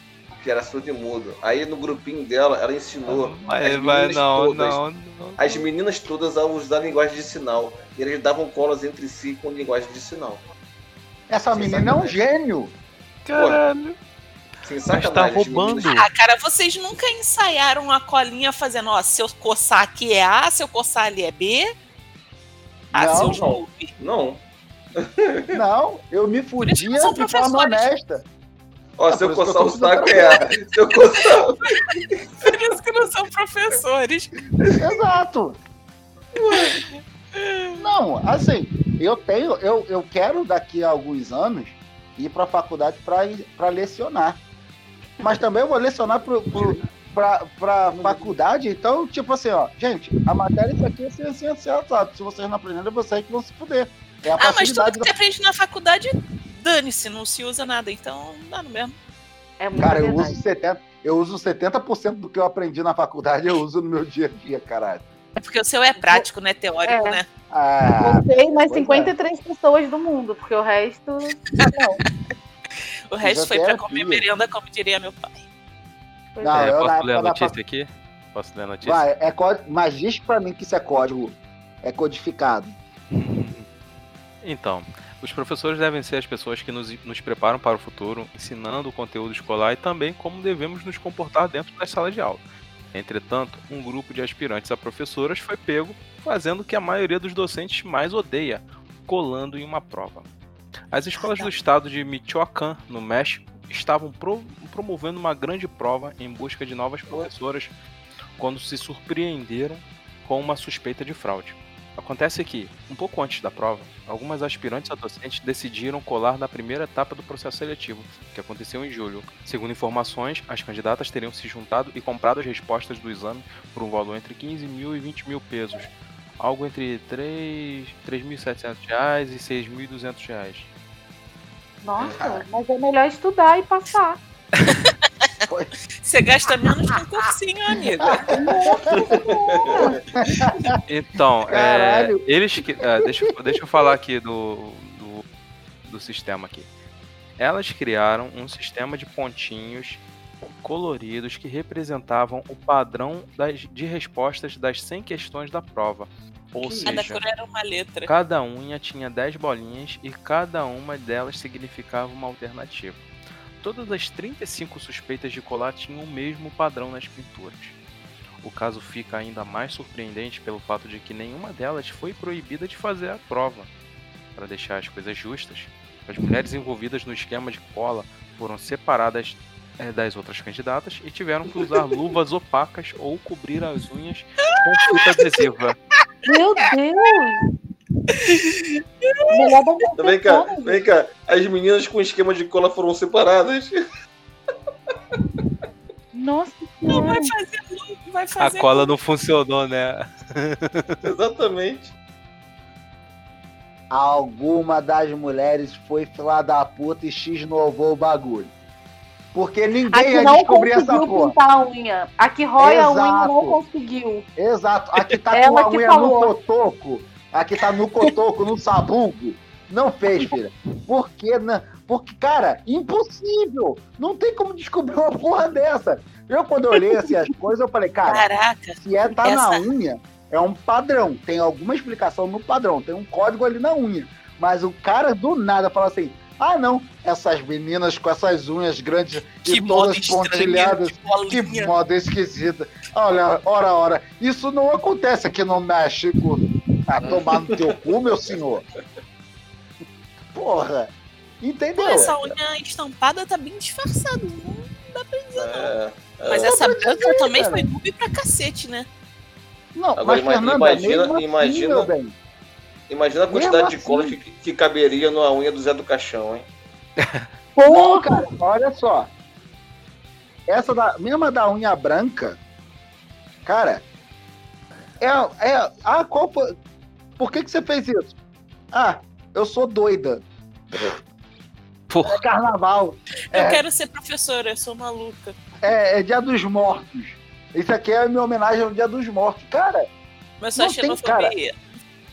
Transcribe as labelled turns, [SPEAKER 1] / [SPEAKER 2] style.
[SPEAKER 1] que era surdo e mudo. Aí no grupinho dela, ela
[SPEAKER 2] Ah,
[SPEAKER 1] ensinou
[SPEAKER 2] é,
[SPEAKER 3] Vai,
[SPEAKER 1] as
[SPEAKER 3] vai,
[SPEAKER 1] meninas
[SPEAKER 3] não,
[SPEAKER 1] todas.
[SPEAKER 3] não, não.
[SPEAKER 1] as meninas todas a usar linguagem de sinal. E eles davam colas entre si com linguagem de sinal.
[SPEAKER 2] Essa
[SPEAKER 1] Sem
[SPEAKER 2] menina é um
[SPEAKER 1] sacanagem.
[SPEAKER 2] gênio.
[SPEAKER 3] Caralho,
[SPEAKER 1] Sem
[SPEAKER 3] mas tá
[SPEAKER 1] sacanagem. as
[SPEAKER 3] roubando.
[SPEAKER 1] meninas-
[SPEAKER 4] Ah, cara, vocês nunca ensaiaram a colinha fazendo, ó, se eu coçar aqui é A, se eu coçar ali é B? Ah,
[SPEAKER 2] Não,
[SPEAKER 4] seus
[SPEAKER 1] não.
[SPEAKER 4] golpes.
[SPEAKER 1] Não.
[SPEAKER 2] Não, eu me
[SPEAKER 4] isso que
[SPEAKER 2] fudia
[SPEAKER 4] são
[SPEAKER 2] de forma
[SPEAKER 4] professores.
[SPEAKER 2] honesta.
[SPEAKER 1] Ó,
[SPEAKER 2] Ah,
[SPEAKER 1] se eu
[SPEAKER 2] por isso que eu tô
[SPEAKER 1] coçar o
[SPEAKER 2] usando
[SPEAKER 1] saco é A. Se eu coçar o.
[SPEAKER 4] Por isso que não são professores.
[SPEAKER 2] Exato. Não, assim, eu tenho, eu, eu quero daqui a alguns anos ir para a faculdade para lecionar. Mas também eu vou lecionar para a faculdade, então, tipo assim, ó, gente, a matéria isso aqui é assim, assim, assim, assado. Se vocês não aprenderem, é vocês que vão se fuder. É a
[SPEAKER 4] Ah, mas tudo
[SPEAKER 2] facilidade
[SPEAKER 4] que
[SPEAKER 2] da-
[SPEAKER 4] você aprende na faculdade, dane-se, não se usa nada, então dá no mesmo.
[SPEAKER 5] É muito
[SPEAKER 2] Cara, eu
[SPEAKER 5] verdade.
[SPEAKER 2] uso 70%. Eu uso 70% do que eu aprendi na faculdade, eu uso no meu dia a dia, caralho.
[SPEAKER 4] É porque o seu é prático, né? Teórico,
[SPEAKER 5] É.
[SPEAKER 4] né?
[SPEAKER 2] Ah,
[SPEAKER 5] Não sei, mas
[SPEAKER 2] pois é.
[SPEAKER 5] 53 pessoas do mundo, porque o resto. Não.
[SPEAKER 4] O resto foi
[SPEAKER 2] terapia.
[SPEAKER 4] pra comer merenda, como diria meu pai.
[SPEAKER 5] Pois
[SPEAKER 2] Não,
[SPEAKER 5] é.
[SPEAKER 3] É,
[SPEAKER 2] eu na
[SPEAKER 3] posso
[SPEAKER 2] época
[SPEAKER 1] tá
[SPEAKER 3] ler a
[SPEAKER 2] da
[SPEAKER 3] notícia
[SPEAKER 2] fac-
[SPEAKER 3] aqui? Posso ler a notícia?
[SPEAKER 2] vai, é código, mas diz pra mim que isso é código. É codificado.
[SPEAKER 3] Então, os professores devem ser as pessoas que nos, nos preparam para o futuro, ensinando o conteúdo escolar e também como devemos nos comportar dentro da sala de aula. Entretanto, um grupo de aspirantes a professoras foi pego, fazendo o que a maioria dos docentes mais odeia, colando em uma prova. As escolas do estado de Michoacán, no México, estavam pro- promovendo uma grande prova em busca de novas professoras quando se surpreenderam com uma suspeita de fraude. Acontece que, um pouco antes da prova, algumas aspirantes a docentes decidiram colar na primeira etapa do processo seletivo, que aconteceu em julho. Segundo informações, as candidatas teriam se juntado e comprado as respostas do exame por um valor entre 15 mil e 20 mil pesos, algo entre 3 3.700 reais e 6.200 reais.
[SPEAKER 5] Nossa, mas é melhor estudar e passar.
[SPEAKER 4] Você gasta menos com um cursinho, amiga.
[SPEAKER 3] Então, é,
[SPEAKER 2] Caralho.
[SPEAKER 3] eles que- é, deixa, eu- deixa eu falar aqui do, do, do sistema aqui. Elas criaram um sistema de pontinhos coloridos que representavam o padrão das, de respostas das 100 questões da prova. Ou
[SPEAKER 4] Cada
[SPEAKER 3] seja,
[SPEAKER 4] cor era uma letra.
[SPEAKER 3] Cada unha tinha 10 bolinhas e cada uma delas significava uma alternativa. Todas as 35 suspeitas de colar tinham o mesmo padrão nas pinturas. O caso fica ainda mais surpreendente pelo fato de que nenhuma delas foi proibida de fazer a prova. Para deixar as coisas justas, as mulheres envolvidas no esquema de cola foram separadas eh, das outras candidatas e tiveram que usar luvas opacas ou cobrir as unhas com fita adesiva.
[SPEAKER 5] Meu Deus! Melhor dar uma
[SPEAKER 1] Vem cá,
[SPEAKER 5] pensada,
[SPEAKER 1] vem cá. As meninas com esquema de cola foram separadas.
[SPEAKER 5] gente. Nossa
[SPEAKER 4] Não
[SPEAKER 5] senhora.
[SPEAKER 4] vai fazer, não vai
[SPEAKER 3] A
[SPEAKER 4] fazer.
[SPEAKER 3] cola não funcionou, né?
[SPEAKER 1] Exatamente.
[SPEAKER 2] Alguma das mulheres foi filha da puta e X novou o bagulho. Porque
[SPEAKER 5] A
[SPEAKER 2] ninguém
[SPEAKER 5] que
[SPEAKER 2] ia
[SPEAKER 5] não
[SPEAKER 2] descobrir
[SPEAKER 5] conseguiu
[SPEAKER 2] essa porra.
[SPEAKER 5] pintar a unha. A que rói a unha
[SPEAKER 2] Exato.
[SPEAKER 5] não conseguiu.
[SPEAKER 2] Exato. Aqui tá com
[SPEAKER 5] Ela
[SPEAKER 2] a
[SPEAKER 5] que
[SPEAKER 2] unha
[SPEAKER 5] falou.
[SPEAKER 2] no cotoco. Aqui tá no cotoco, no sabugo. Não fez, filha. Por que não? Porque, cara, impossível. Não tem como descobrir uma porra dessa. Eu, quando eu olhei assim, as coisas, eu falei, cara,
[SPEAKER 4] Caraca,
[SPEAKER 2] se é tá na
[SPEAKER 4] Essa-
[SPEAKER 2] unha, é um padrão. Tem alguma explicação no padrão, tem um código ali na unha. Mas o cara do nada fala assim: ah, não, essas meninas com essas unhas grandes
[SPEAKER 4] que
[SPEAKER 2] e
[SPEAKER 4] moda
[SPEAKER 2] todas
[SPEAKER 4] estranha,
[SPEAKER 2] pontilhadas.
[SPEAKER 4] que bolinha.
[SPEAKER 2] Que moda esquisita. Olha, ora, ora, isso não acontece aqui no México. Ah, tomar no teu cu, meu senhor. Porra, entendeu?
[SPEAKER 4] Pô, essa unha estampada tá bem disfarçada. né?
[SPEAKER 1] É.
[SPEAKER 4] Mas
[SPEAKER 1] É.
[SPEAKER 4] essa
[SPEAKER 2] pra dizer,
[SPEAKER 4] branca também
[SPEAKER 2] cara.
[SPEAKER 4] foi noob pra cacete, né?
[SPEAKER 2] Não,
[SPEAKER 1] Agora
[SPEAKER 2] mas
[SPEAKER 1] ima-
[SPEAKER 2] Fernanda,
[SPEAKER 1] imagina-
[SPEAKER 2] mesmo assim,
[SPEAKER 1] imagina-
[SPEAKER 2] meu bem.
[SPEAKER 1] Imagina a quantidade
[SPEAKER 2] Mesmo
[SPEAKER 1] de cola
[SPEAKER 2] assim.
[SPEAKER 1] que, que caberia na unha do Zé do Caixão, hein?
[SPEAKER 2] Pô, cara, olha só. Essa da, mesma da unha branca, cara, é, é. Ah, qual foi. Por que, que você fez isso? Ah, eu sou doida.
[SPEAKER 3] Porra.
[SPEAKER 2] É carnaval.
[SPEAKER 4] Eu
[SPEAKER 2] É.
[SPEAKER 4] quero ser professora, eu sou maluca.
[SPEAKER 2] É, é Dia dos Mortos. Isso aqui é minha homenagem ao Dia dos Mortos. Cara,
[SPEAKER 4] Mas só
[SPEAKER 2] Não tem,
[SPEAKER 4] xenofobia.